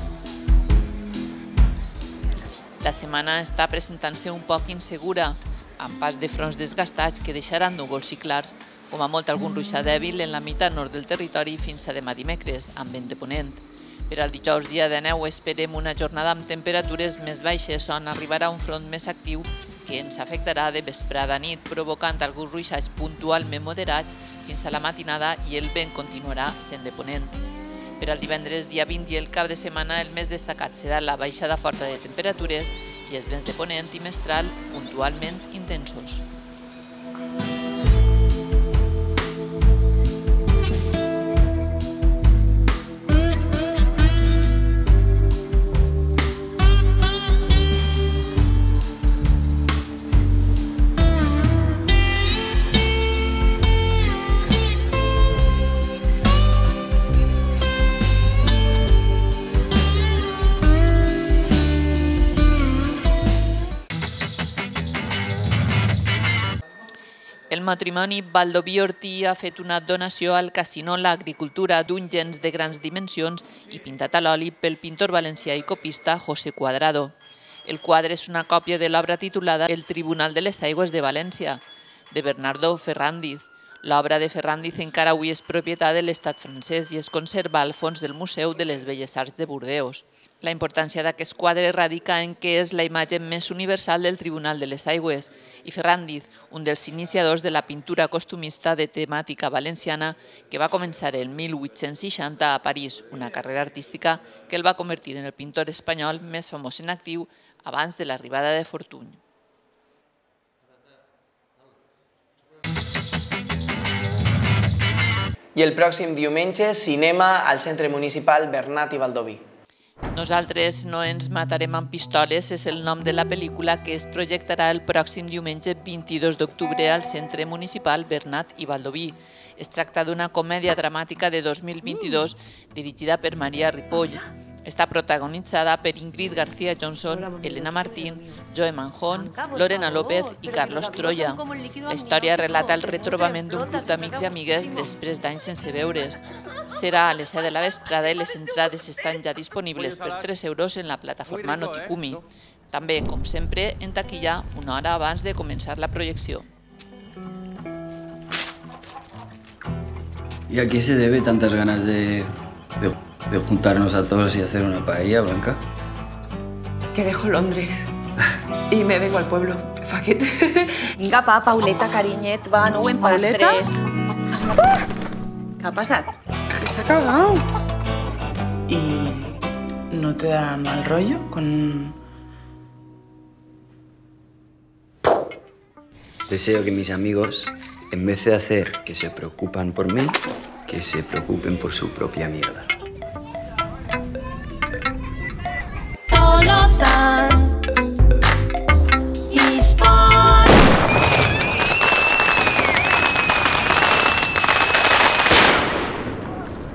La setmana està presentant-se un poc insegura, amb pas de fronts desgastats que deixaran núvols i clars com a molt algun ruixar dèbil en la meitat nord del territori fins a demà dimecres, amb vent de ponent. Per al dijous dia de neu esperem una jornada amb temperatures més baixes on arribarà un front més actiu que ens afectarà de vesprada a nit, provocant alguns ruixats puntualment moderats fins a la matinada i el vent continuarà sent de ponent. Per al divendres dia 20 i el cap de setmana el més destacat serà la baixada forta de temperatures i els vents de ponent i mestral puntualment intensos. Matrimoni Valdoví Ortí ha fet una donació al Casino l'Agricultura d'un gens de grans dimensions i pintat a l'oli pel pintor valencià i copista José Cuadrado. El quadre és una còpia de l'obra titulada El Tribunal de les Aigües de València, de Bernardo Ferrandiz. L'obra de Ferrandiz encara avui és propietat de l'estat francès i es conserva al fons del Museu de les Belles Arts de Bordeus. La importància d'aquest quadre radica en que és la imatge més universal del Tribunal de les Aigües i Ferrandiz, un dels iniciadors de la pintura costumista de temàtica valenciana que va començar el 1860 a París, una carrera artística que el va convertir en el pintor espanyol més famós en actiu abans de l'arribada de Fortuny. I el pròxim diumenge, cinema al Centre Municipal Bernat i Valdoví. Nosaltres no ens matarem amb pistoles és el nom de la pel·lícula que es projectarà el pròxim diumenge 22 d'octubre al Centre Municipal Bernat i Valdoví. Es tracta d'una comèdia dramàtica de 2022 dirigida per Maria Ripoll. Està protagonitzada per Ingrid García Johnson, Elena Martín, Joe Manjón, Lorena López i Carlos Troya. La història relata el retrobament d'un grup d'amics i amigues després d'anys sense veure's. Serà a les 7 de la vesprada i les entrades estan ja disponibles per 3 euros en la plataforma Noticumi. També, com sempre, en taquilla una hora abans de començar la projecció. ¿Y a qué se debe tantas ganas de, de, juntarnos a todos y hacer una paella, Blanca? Que dejo Londres y me vengo al pueblo. Fuck it. Vinga, pa, Pauleta, carinyet, va, no ho empastres. Què ha passat? Que se ha cagado. ¿Y no te da mal rollo con...? Deseo que mis amigos, en vez de hacer que se preocupan por mí, que se preocupen por su propia mierda.